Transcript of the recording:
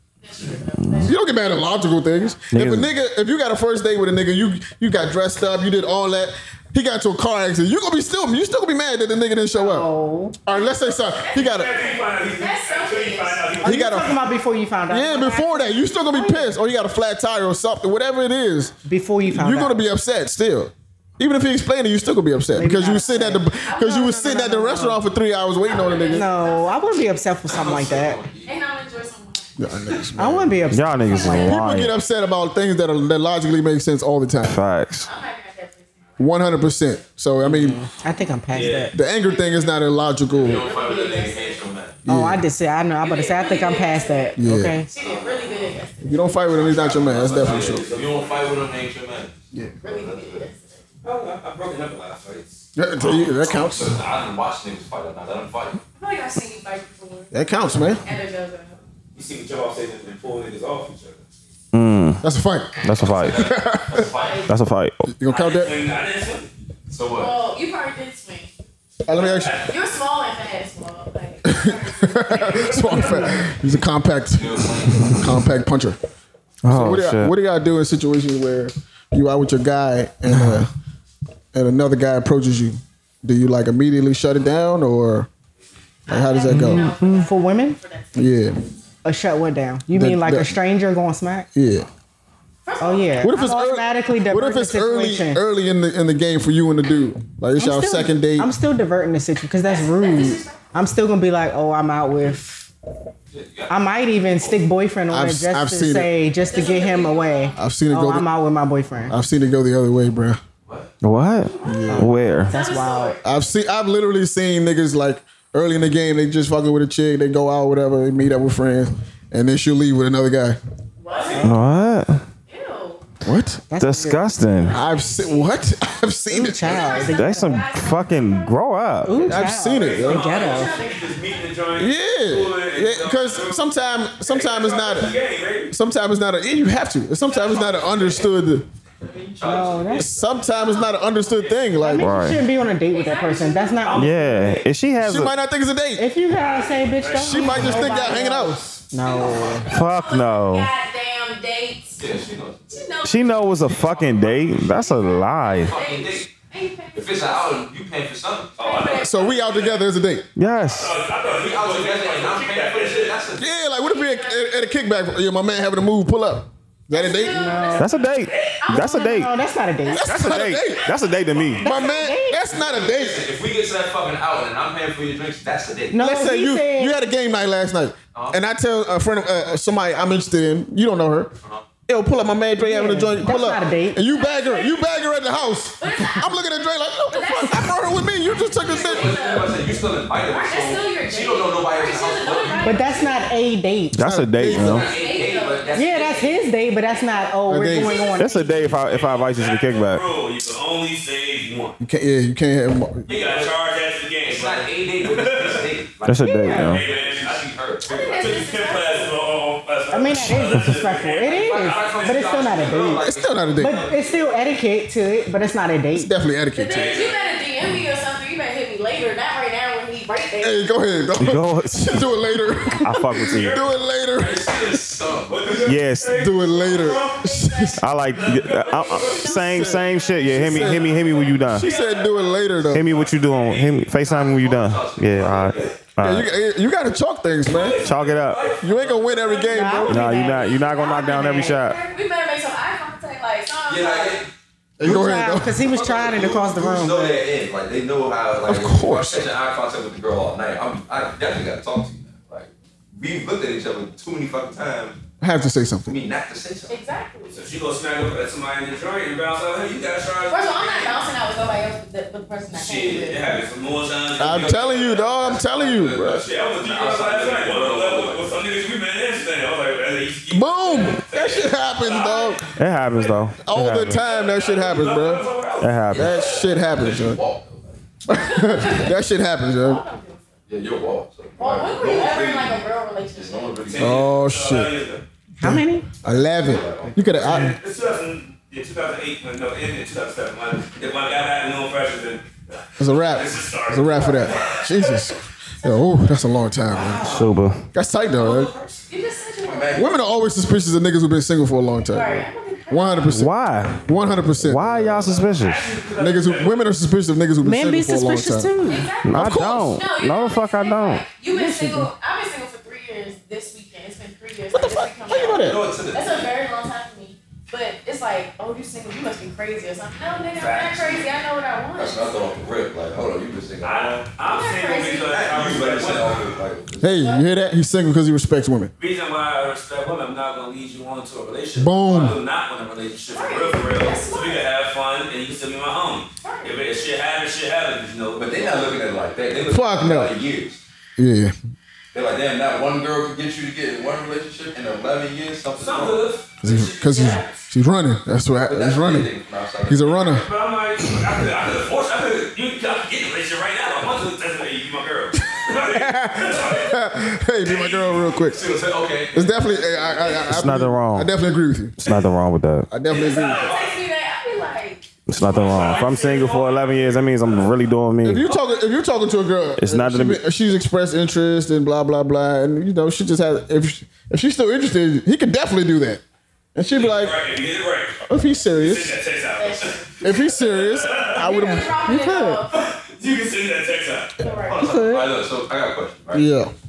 You don't get mad at logical things. If a nigga, if you got a first date with a nigga, you you got dressed up, you did all that. He got to a car accident. You gonna be still, you still gonna be mad that the nigga didn't show up. Oh. All right, let's say so. He got a, That's selfish. he got Talking a, about before you found out. yeah. Before that, you still gonna be pissed, or you got a flat tire or something, whatever it is. Before you found You're out. gonna be upset still. Even if he explained it, you still gonna be upset Maybe because you not were sitting at the because you No, were no, no, sitting no, at the no, no. restaurant for three hours waiting on a nigga. No, I wouldn't be upset for something like that. And I'll enjoy some. Nah, niggas, man. I wouldn't be upset. Y'all niggas is People People get lying. upset about things that are that logically make sense all the time. Facts. I'm not gonna have that. One hundred percent. So I mean, I think I'm past that. the anger thing is not illogical. Oh, I did say I know. I'm about to say I think I'm past that. Yeah. Okay. She did really good. yesterday. You don't fight with him, he's not your man. That's definitely If you don't fight with them, they ain't your man. Really good. Oh, I've broken up a lot of fights. true. That, yeah, that So counts. I didn't watch niggas fight. I let them fight. I feel like I've seen you fight before. That counts, man. At a go-go. You see what y'all say that they pull niggas off each other. That's a fight. That's a fight. That's fight. That's a fight. You gonna count that? And I didn't swing. So what? Well, you probably did swing. All right, let me ask You're small and fast, well, like. you. Small fact. He's a compact, compact puncher. Oh what, do y'all, shit. what do y'all do in situations where you out with your guy and uh, and another guy approaches you? Do you like immediately shut it down or like how does that go? Mm, For women, Yeah, a shut what down? You The- mean like the- a stranger going smack? yeah. Oh yeah. What if it's I'm automatically early, What if diverting it's the early, situation. early in the in the game for you and the dude? Like it's I'm y'all still- second date. I'm still diverting the situation because that's rude. I'm still gonna be like, oh, I'm out with. I might even stick boyfriend on I've- it just I've to seen it. say, just to get him away. I've seen it Oh, go. Uh, I'm The, out with my boyfriend. I've seen it go the other way, bruh. What? Where? That's wild. I've seen. I've literally seen niggas like early in the game. They just fucking with a chick. They go out, whatever. They meet up with friends, and then she'll leave with another guy. What? Ew. What? That's Disgusting. I've seen. What? I've seen Ooh, it. child. They- They some fucking grow up. ooh, I've child. seen it. Yo. Ghetto. Niggas just meet in the joint. pull Yeah, it, and yeah. go. Because sometimes, sometimes it's not. Fuck the A, game, baby. sometimes it's not a. Yeah, you have to. Sometimes it's not an understood. No, that's. Sometimes it's not an understood thing. Like You shouldn't be on a date with that person. That's not. Yeah. If she has she a might not think it's a date. If you guys say bitch, don't. She might just think y'all hanging out. No. fuck no. Goddamn dates. Yeah, she knows. You know, She know it was a fucking date. That's a lie. Fucking date. ain't paying If it's an outing, you paying for something. Oh, for that. So we out together as a date. Yes. we out together and I'm paying for this shit. That's a Yeah, like what if we at, at, at a kickback? Yeah, my man having a move, pull up. That a date? That's a date. That's a date. No, that's not a date. That's a date. That's a date to me. My man, that's not a date. If we get to that fucking outing and I'm paying for your drinks, that's a date. No, Let's say he you said. you had a game night last night, and I tell a friend, of- uh, somebody I'm interested in, you don't know her. Yo, pull up, my man Dre having a Yeah, joint. Pull that's up, not a date. and you bag her, you bag her at the house. I'm looking at Dre like, what the fuck? I brought her with me. You just took this But bitch. I said, you still invited her, That's still your so date. she don't know nobody else in the house. but you. but that's not a date. That's a date, you know. Hey, hey, but that's Yeah, that's his date, but that's not. Oh, A we're date. going on. That's a date if I if I invite you to the kickback. Bro, you can only save one. You can't, yeah, you can't have. More. You got charged after the game, It's bro. not a date, but it's a date. Like, That's a date, you know. Hey, man, I see her. That's Took just- Kim classes on- on- on- I mean, that is disrespectful. It is, but it's still not a date. It's still not a date. But it's still etiquette to it, but it's not a it's date. definitely etiquette. You too. better DM me or something. You better hit me later, not right now when he right there. Hey, go ahead. dog. Go- Do it later. I fuck with you. Do it later. Yes. Do it later. I like I, I, same same shit. Yeah, hit me hit me hit me when you done. She said do it later though. Hit me what you doing. Hit me FaceTime when you done. Yeah, all right. All Yeah, right. you, you gotta chalk things, man. Chalk it up. You ain't gonna win every game, Nah, I bro. would be No, you're mad. not you're not gonna knock down every shot. We better make some eye contact, like something. Yeah, like, Hey, go ahead, though. Because he was trying it across the Dudes room. know but- they're in. Like they know how. Like, Of course. Catching eye contact with the girl all night. I'm, I definitely gotta talk to you. Now. Like we've looked at each other too many fucking times I have to say for something. me not to say something. Exactly. First So she gonna snag up at somebody in the joint and bounce out. Hey, you got charged. of all, I'm not bouncing out with nobody else but the, but the person I came Shit, it with. happens some more times. I'm telling you, dog. I'm telling you, bro. Shit, I was with you guys last night. One of the levels with some niggas we met yesterday. I was like, that's easy. Boom! That shit happens, dog. It happens though. It All the happens. time, that shit happens, bro. It happens. That shit happens, yo. that shit happens, yo. Yeah, you're wall. So, Well, when were you ever in like a real There's relationship? no one really. Oh shit, How many? eleven. You could have. It's 2000, yeah, 2008, when- no, it ended in 2007. My, if my guy had no pressure, then It's a wrap. It's a wrap for that. Jesus. Yo, ooh, that's a long time, man. Super. That's tight though. Man. You just said you were back. Women are always suspicious of niggas who've been single for a long time. One hundred percent. Why? One hundred percent. Why are y'all suspicious? Niggas who, women are suspicious of niggas who've been single Men be for a long suspicious time. too. Exactly. I course. don't. No, No, you the fuck, I don't. You've been single. I've been single for three years. This weekend, it's been three years. What the fuck? How Oh, you know that? Go to the- That's a very long time for me. But it's like, oh, you single, you must be crazy or something. No, nigga, I'm not Facts. crazy. I know what I That's want. not off the rip. Like, hold on, you been single. I, I'm single because I'm You better say respect off the rip. Like, Hey, you hear that? He's single because he respects women. Reason why I respect women, I'm not gonna lead you on to a relationship. Boom. I do not want a relationship for real, for real. That's So we smart. can have fun and you can still be my home. Right. If it shit happens, shit happens, you know. but they not looking at it like that. They look Fuck at it no. like years. Yeah. They're like, damn, not one girl could get you to get in one relationship in 11 years. Something's some wrong. good. Because he's, she's running. That's what But he's that's running. anything from outside. He's a runner. But I'm like, I could, I could force, I could, you, I could get in a relationship right now. I want to, that's like, you my girl. hey, be my girl real quick. She was like, okay. It's definitely. I, I, I, it's nothing wrong. I definitely agree with you. It's nothing wrong with that. I definitely agree. With Text me that. I be like, It's nothing wrong. If I'm single for 11 years, that means I'm really doing you. If me. you talking, if you're talking to a girl, It's if not she gonna be- been- if she's expressed interest and blah blah blah, and you know she just has. If she, if she's still interested, he could definitely do that. And she'd be like, right, if you get it right, if he's serious, send that text out. if he's serious, I would I'm have. You dropping it could. off. You can send that text out. All right. All right, look, so I got a question, right? Yeah, All